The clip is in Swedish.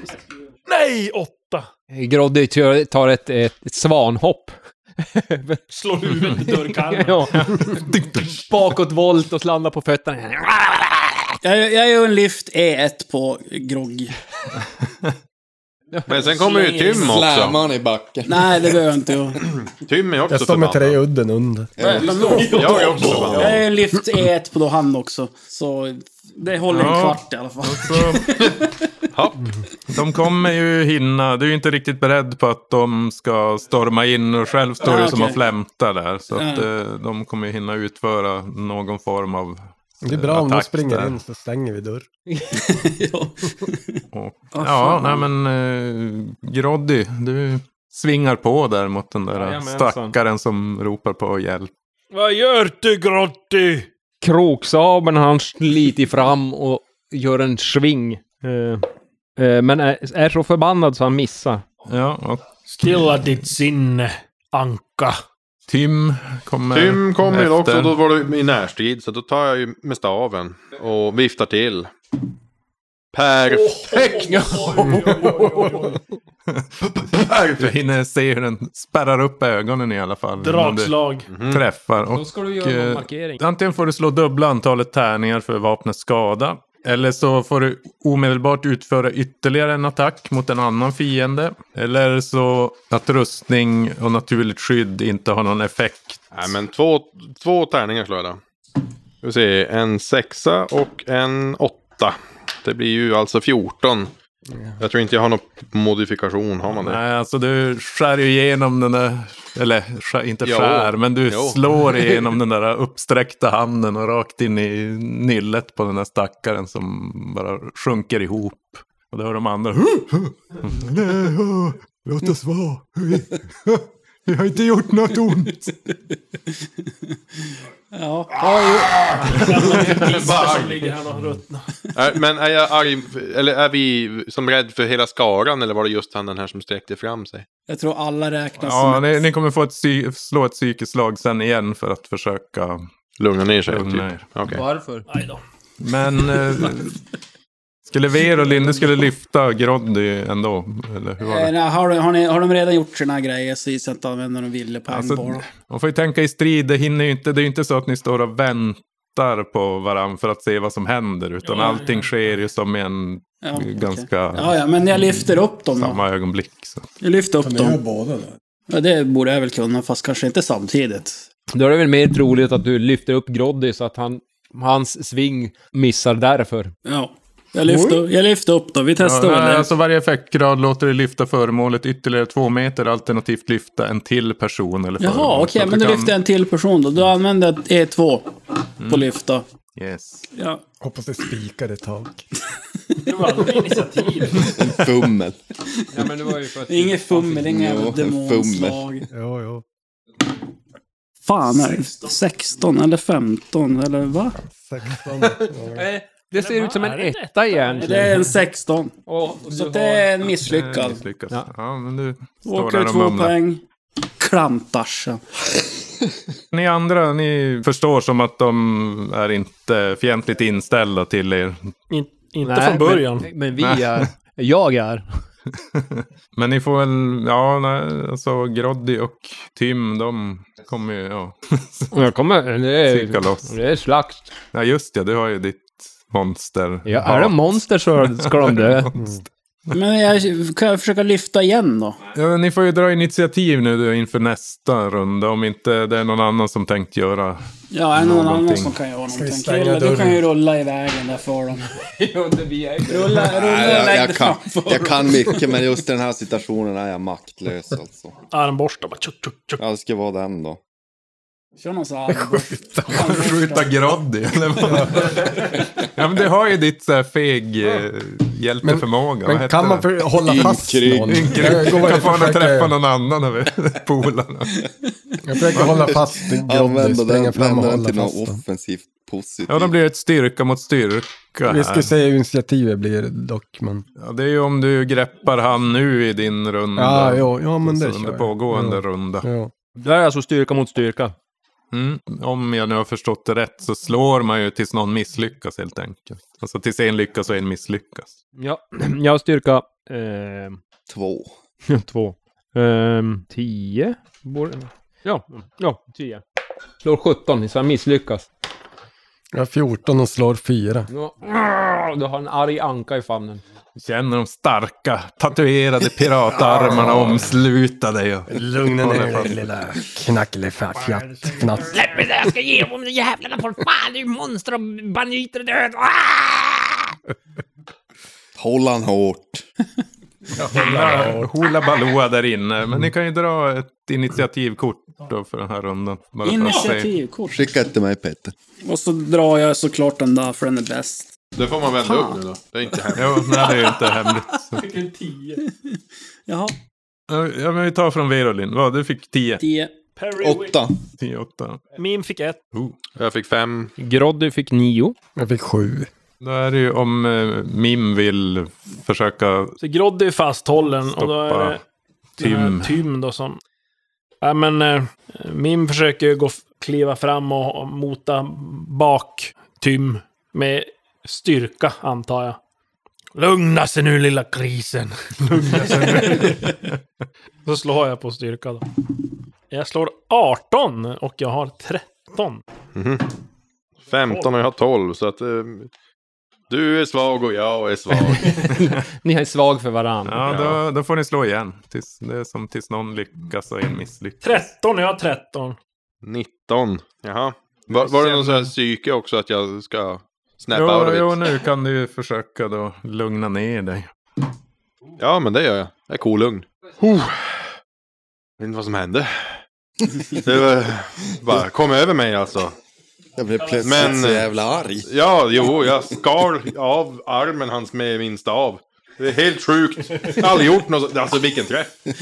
Nej, åtta! Groddy tör- tar ett, ett, ett svanhopp. Slår huvudet i dörrkarmen. ja. Bakåtvolt och landar på fötterna. Jag, jag gör en lyft E1 på grogg. Men sen kommer ju Tim också. Slammar han i backen. Nej, det behöver jag inte göra. Tim är också Jag står med förbannad. tre i udden under. Jag är också förbannad. Jag gör en lyft E1 på då han också. Så det håller en Ja. kvart i alla fall. Så, Ja. de kommer ju hinna. Du är ju inte riktigt beredd på att de ska storma in och själv står du Ah, som okej. och flämtar där. Så att eh, de kommer ju hinna utföra någon form av... Det är bra om du Attack springer där. in så stänger vi dörr. ja. Och, Ah, ja, fan. nej men eh, Groddy, du svingar på där mot den där Jajamensan. stackaren som ropar på hjälp. Vad gör du, Grotti? Kroksabeln han sliter fram och gör en sving. Eh, eh, men är, är så förbannad så han missar. Ja, och Stilla ditt sinne, Anka. Tim kommer Tim kommer ju också. efter. Då var du i närstrid. Så då tar jag ju med staven. Och viftar till. Perfekt! Du hinner se hur den spärrar upp ögonen i alla fall. innan du Dragslag. Mm. Träffar. Och Då ska du någon göra eh, en markering. Antingen får du slå dubbla antalet tärningar för vapnets skada. Eller så får du omedelbart utföra ytterligare en attack mot en annan fiende. Eller så att rustning och naturligt skydd inte har någon effekt. Nej men två, två tärningar slår jag då. Ska vi se. En sexa och en åtta. Det blir ju alltså 14. Jag tror inte jag har någon modifikation. Har man det? Nej, alltså du skär ju igenom den där, eller skär, inte Jo. skär, men du Jo. slår igenom den där uppsträckta handen och rakt in i nyllet på den där stackaren som bara sjunker ihop. Och då hör de andra. Nej, åh, låt oss vara. Vi, vi har inte gjort något ont. Ja. Som ligger här och ruttnar. Är, men är jag arg, eller är vi som rädd för hela skaran eller var det just han den här som sträckte fram sig? Jag tror alla räknas Ja, som... ni, ni kommer få ett psy- slå ett psykiskt slag sen igen för att försöka Lugna ner sig. Lugna typ. er. Okej. Varför? Aj då. Men eh, skulle Ver och Linde skulle lyfta Groddy ändå? Eller hur var Eh, det? nej, har, har, ni, har de redan gjort sina grejer så gissar jag inte att de använder någon vilja på Alltså, en bara. man får ju tänka i strid, det hinner ju inte, det är ju inte så att ni står och väntar på varandra för att se vad som händer, utan allting sker ju som i en Ja, okej. ganska Ja, ja, men jag lyfter upp dem då. samma ögonblick. Så. Jag lyfter upp dem. båda då? Ja, det borde jag väl kunna, fast kanske inte samtidigt. Då är det väl mer troligt att du lyfter upp Groddy så att han, hans sving missar därför. Ja. Jag lyfter, jag lyfter upp dem. Vi Ja, testar väl nej, det. alltså varje effektgrad låter dig lyfta föremålet ytterligare två meter, alternativt lyfta en till person eller föremål. Jaha, okej, Så att men du då kan- lyfter jag en till person då. Då använder jag ett E2 på Mm. lyfta. Yes. Ja. Hoppas det spikar ett tag. Fummel. Ja, men det var ju för att... Inget fummel, inga Jo, en demonslag. Jo, jo. fan är det? 16 eller 15 eller va? 16. det ser ut som en etta egentligen. Det är en 16. så det är en misslyckad. Misslyckas. Ja. men du står Åker där och två mumlar. poäng. Klantarsen. Ni andra, ni förstår som att de är inte fientligt inställda till er. inte Nej, från början. Men, men vi Nej. är... Jag är. Men ni får väl, ja, nej, alltså Groddy och Tim, de kommer ju, ja. Jag kommer, det är- Cirka loss. Det är slakt. Ja, just det, du har ju ditt monster. Ja, är det monster så ska de dö. Men jag, kan jag försöka lyfta igen då? Ja, men ni får ju dra initiativ nu då inför nästa runda, om inte det är någon annan som tänkt göra Ja, är det någon annan Någonting. som kan göra någonting? vi stänga Krille, du kan dörren? ju rulla i vägen där för dem. rulla, rulla Nej, och jag, lägg jag, dig kan, framför. jag kan mycket, men just i den här situationen är jag maktlös alltså. Armborsta bara tjuk, tjuk, tjuk. Ja, det ska vara den då. Kör någon sån här... Skjuta Groddy, eller vad? ja, men du har ju ditt så här feg eh, hjälteförmåga. Men kan man för, hålla fast någon? Inkrig. går väl Kan och fan försöker- träffa någon annan av polarna. Jag försöker hålla fast Groddy, Använda springa den, fram och använda den hålla till fast något den. offensivt positivt. Ja, då blir det ett styrka mot styrka. Vi här. ska se hur initiativet blir dock, men... Ja, det är ju om du greppar han nu i din runda. Ja, jo, ja, men det Alltså kör Under jag. pågående Ja. runda. Ja. Det är alltså styrka mot styrka. Mm. Om jag nu har förstått det rätt så slår man ju tills någon misslyckas helt enkelt. Alltså tills en lyckas och en misslyckas. Ja, jag har styrka... ehm, Två. Två. Ehm, tio? Borde- Ja, ja, tio. Slår 17, så jag misslyckas. Jag har 14 och slår 4. Nå- Ah, Du har en arg anka i famnen. Känner de starka, tatuerade piratarmarna omsluta dig. och- Lugna Håller ner fast. dig lilla knackelefjatt. Fnatt. Släpp mig där, jag ska ge dem de jävlarna på fan, du monster och banditer och död. Håll han hårt. Hula, hula Baloo där inne. Men ni kan ju dra ett initiativkort då för den här rundan. Bara för att se. Initiativkort. Skicka ett till mig Peter. Och så drar jag såklart den där för den är bäst. Det får man vända Fan. upp nu då. Det är inte Jo, hemligt. nej, det är ju inte hemligt. Vilken tio. Jaha, Ja, men vi tar från Verolin. Vad, du fick 10? 10. Åtta. 10, 8. Min fick ett. Jag fick 5. Groddy fick nio. Jag fick sju. Då är det ju om eh, Mim vill försöka Så Groddy är fasthållen och då är det stoppa Tim. eh, Tym då som... Ja, men eh, Mim försöker ju gå, f- kliva fram och och mota bak Tym med styrka, antar jag. Lugna sig nu lilla grisen. Lugna sig nu. Så slår jag på styrka då. Jag slår 18 och jag har 13. Mhm. 15 och jag har 12, så att... eh, du är svag och jag är svag. Ni är svag för varandra. Ja, då, då får ni slå igen. Tills, det är som tills någon lyckas och en misslyckas. 13 och jag har 13. 19. Jaha. Var, var det någon sån här psyke också att jag ska snappa out Jo, of it? jo, nu kan du ju försöka då lugna ner dig. Ja, men det gör jag. Jag är kolugn. Huh. Vet inte vad som hände. Det var, bara kom över mig alltså. Jag blev plötsligt så jävla arg. Ja, jo, jag skar av armen hans med min stav. Det är helt sjukt. Jag har aldrig gjort något så- Alltså vilken träff.